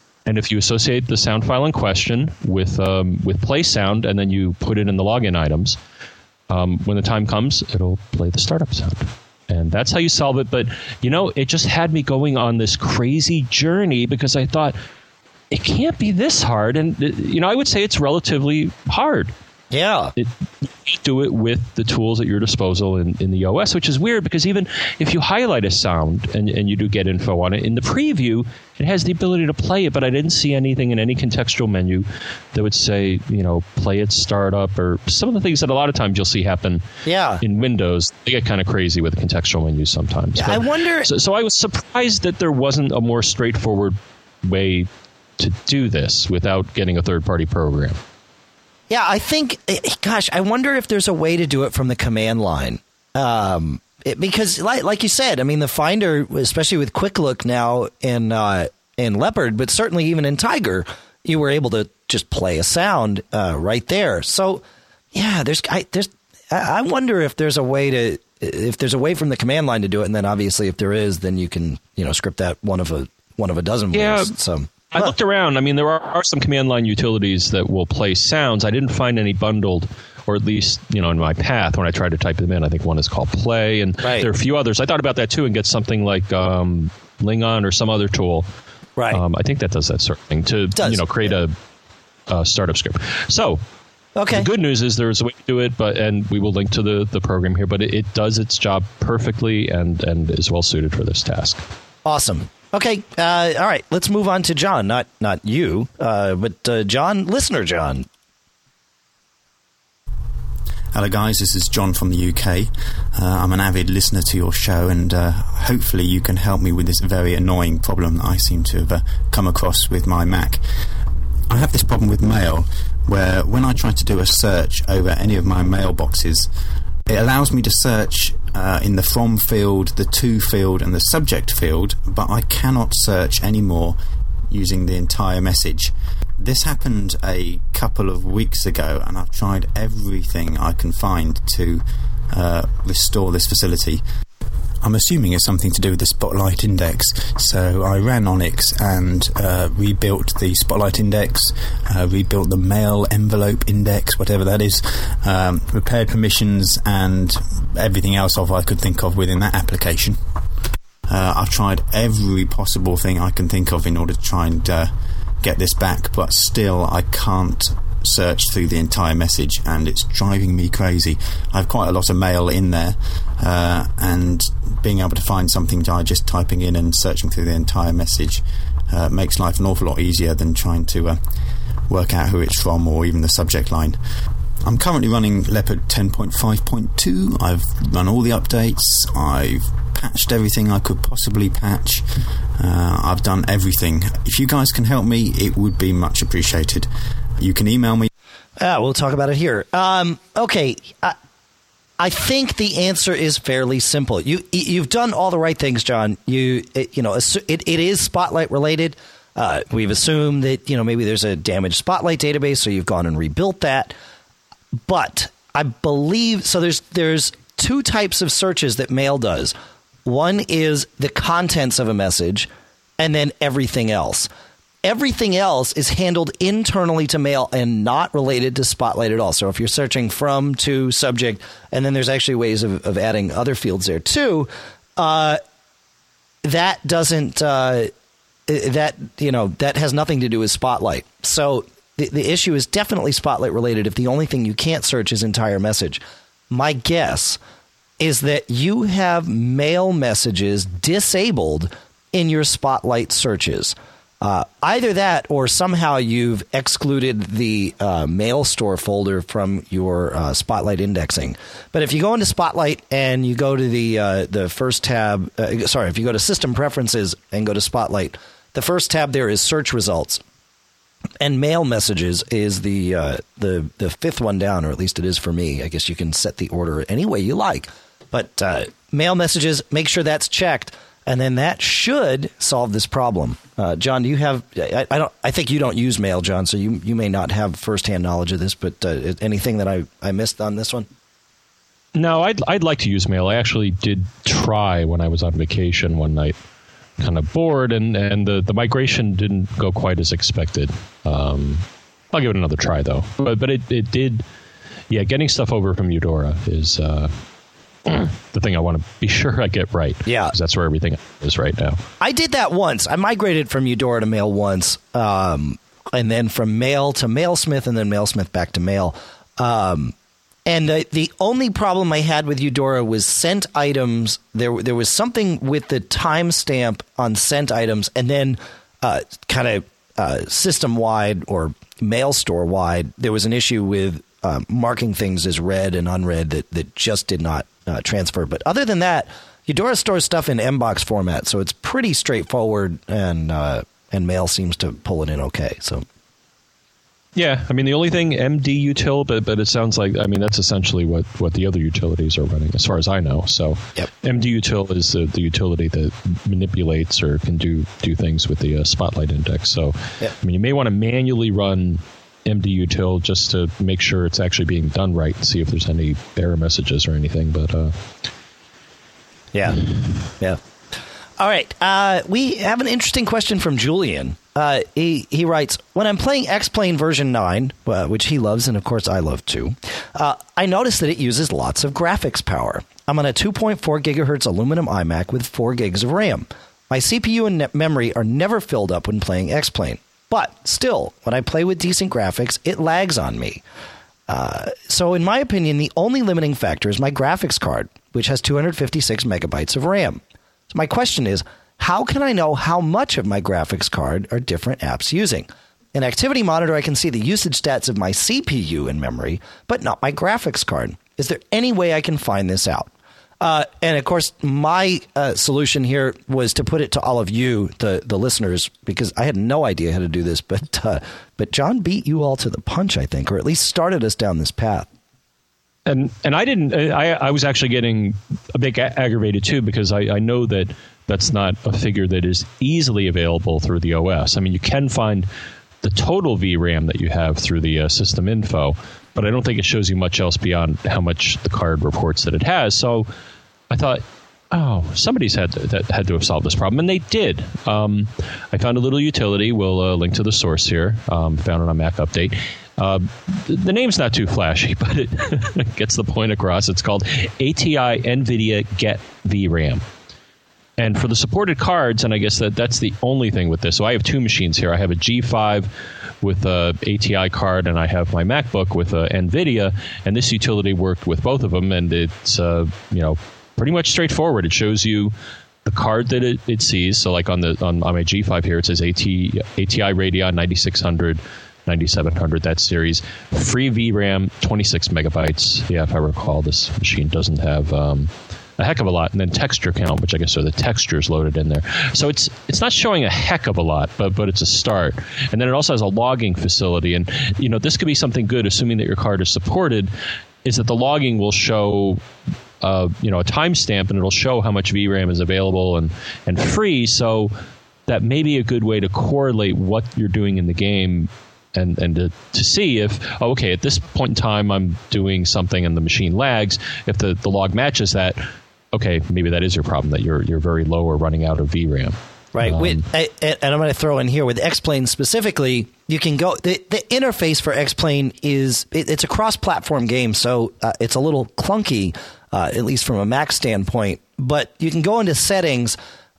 And if you associate the sound file in question with um, with play sound, and then you put it in the login items, um, when the time comes, it'll play the startup sound. And that's how you solve it. But you know, it just had me going on this crazy journey because I thought it can't be this hard. And you know, I would say it's relatively hard. Yeah. It, do it with the tools at your disposal in, in the OS, which is weird because even if you highlight a sound and, and you do get info on it, in the preview, it has the ability to play it, but I didn't see anything in any contextual menu that would say, you know, play it startup or some of the things that a lot of times you'll see happen yeah. in Windows. They get kind of crazy with contextual menus sometimes. Yeah, but, I wonder. So, so I was surprised that there wasn't a more straightforward way to do this without getting a third party program. Yeah, I think, eh, gosh, I wonder if there's a way to do it from the command line. Um, it, because, like, like you said, I mean, the Finder, especially with Quick Look now in uh, in Leopard, but certainly even in Tiger, you were able to just play a sound uh, right there. So, yeah, there's I, there's I wonder if there's a way to if there's a way from the command line to do it, and then obviously if there is, then you can you know script that one of a one of a dozen yeah. ways. So I looked around. I mean, there are, are, some command line utilities that will play sounds. I didn't find any bundled, or at least you know in my path when I tried to type them in. I think one is called Play, and right. there are a few others. I thought about that too, and get something like um, Lingon or some other tool. Right. Um, I think that does that sort of thing to you know create yeah. a, a startup script. So. Okay. The good news is there is a way to do it, but and we will link to the, the program here. But it, it does its job perfectly and and is well suited for this task. Awesome. Okay, uh, all right. Let's move on to John. Not not you, uh, but uh, John, listener John. Hello, guys. This is John from the UK. Uh, I'm an avid listener to your show, and uh, hopefully, you can help me with this very annoying problem that I seem to have uh, come across with my Mac. I have this problem with mail where when I try to do a search over any of my mailboxes, it allows me to search uh, in the from field, the to field, and the subject field, but I cannot search anymore using the entire message. This happened a couple of weeks ago, and I've tried everything I can find to uh, restore this facility. I'm assuming it's something to do with the Spotlight Index. So I ran Onyx and uh, rebuilt the Spotlight Index, uh, rebuilt the Mail Envelope Index, whatever that is, um, repaired permissions and everything else of I could think of within that application. Uh, I've tried every possible thing I can think of in order to try and uh, get this back, but still I can't search through the entire message, and it's driving me crazy. I have quite a lot of mail in there, uh, and being able to find something by just typing in and searching through the entire message uh, makes life an awful lot easier than trying to uh, work out who it's from or even the subject line. I'm currently running Leopard 10.5.2. I've run all the updates. I've patched everything I could possibly patch. Uh, I've done everything. If you guys can help me, it would be much appreciated. You can email me. Yeah, we'll talk about it here. Um, okay. I, I think the answer is fairly simple. You you've done all the right things, John. You it, you know it, it is Spotlight related. Uh, we've assumed that you know maybe there's a damaged Spotlight database, so you've gone and rebuilt that. But I believe so. There's there's two types of searches that Mail does. One is the contents of a message, and then everything else. Everything else is handled internally to mail and not related to Spotlight at all. So if you're searching from to subject, and then there's actually ways of, of adding other fields there too, uh, that doesn't uh, that you know that has nothing to do with Spotlight. So the, the issue is definitely Spotlight related. If the only thing you can't search is entire message, my guess is that you have mail messages disabled in your Spotlight searches. Uh, either that or somehow you've excluded the uh, mail store folder from your uh, Spotlight indexing. But if you go into Spotlight and you go to the uh, the first tab, uh, sorry, if you go to System Preferences and go to Spotlight, the first tab there is Search Results, and Mail Messages is the uh, the the fifth one down, or at least it is for me. I guess you can set the order any way you like, but Mail Messages, make sure that's checked and then that should solve this problem. Uh, John, do you have? I, I, don't. I think you don't use mail, John, so you you may not have firsthand knowledge of this. But uh, anything that I, I missed on this one? No, I'd I'd like to use mail. I actually did try when I was on vacation one night, kind of bored, and and the the migration didn't go quite as expected. Um, I'll give it another try though. But but it it did. Yeah, getting stuff over from Eudora is. Uh, the thing I want to be sure I get right. Yeah, because that's where everything is right now. I did that once. I migrated from Eudora to Mail once, um, and then from Mail to Mailsmith, and then Mailsmith back to Mail. Um, and the, the only problem I had with Eudora was sent items. There, there was something with the timestamp on sent items, and then uh, kind of uh, system wide or mail store wide, there was an issue with uh, marking things as read and unread that, that just did not uh, transfer. But other than that, Eudora stores stuff in MBOX format, so it's pretty straightforward, and uh, and Mail seems to pull it in okay. So. Yeah, I mean the only thing MD util, but but it sounds like I mean that's essentially what, what the other utilities are running, as far as I know. So yep. MD util is the, the utility that manipulates or can do do things with the uh, Spotlight index. So yep. I mean you may want to manually run MD util just to make sure it's actually being done right and see if there's any error messages or anything. But uh, yeah, yeah. All right, uh, we have an interesting question from Julian. Uh, he he writes, when I'm playing X-Plane version nine, uh, which he loves, and of course I love too, uh, I notice that it uses lots of graphics power. I'm on a 2.4 gigahertz aluminum iMac with 4 gigs of RAM. My CPU and memory are never filled up when playing X-Plane. But still, when I play with decent graphics, it lags on me. Uh, so, in my opinion, the only limiting factor is my graphics card, which has 256 megabytes of RAM. So, my question is how can I know how much of my graphics card are different apps using? In Activity Monitor, I can see the usage stats of my CPU and memory, but not my graphics card. Is there any way I can find this out? Uh, and of course, my uh, solution here was to put it to all of you, the the listeners, because I had no idea how to do this. But uh, but John beat you all to the punch, I think, or at least started us down this path. and and I didn't. I I was actually getting a bit aggravated too because I, I know that that's not a figure that is easily available through the OS. I mean, you can find the total VRAM that you have through the uh, system info, but I don't think it shows you much else beyond how much the card reports that it has. So I thought, oh, somebody's had to, that had to have solved this problem, and they did. Um, I found a little utility. We'll uh, link to the source here. Um, found it on Mac Update. Uh, the name's not too flashy, but it gets the point across. It's called ATI NVIDIA Get VRAM. And for the supported cards, and I guess that that's the only thing with this. So I have two machines here. I have a G5 with a ATI card, and I have my MacBook with a NVIDIA. And this utility worked with both of them, and it's uh, you know pretty much straightforward. It shows you the card that it, it sees. So like on the on, on my G5 here, it says AT, ATI Radeon 9600. 9700 that series free vram 26 megabytes yeah if i recall this machine doesn't have um, a heck of a lot, and then texture count, which I guess are the textures loaded in there. So it's it's not showing a heck of a lot, but but it's a start. And then it also has a logging facility, and you know this could be something good, assuming that your card is supported. Is that the logging will show uh, you know a timestamp and it'll show how much VRAM is available and and free. So that may be a good way to correlate what you're doing in the game and and to, to see if oh, okay at this point in time I'm doing something and the machine lags. If the, the log matches that, okay, maybe that is your problem that you're you're very low or running out of VRAM. Right, um, with, and I'm going to throw in here with X-Plane specifically. You can go the, the interface for X-Plane is it, it's a cross-platform game, so uh, it's a little clunky, uh, at least from a Mac standpoint. But you can go into settings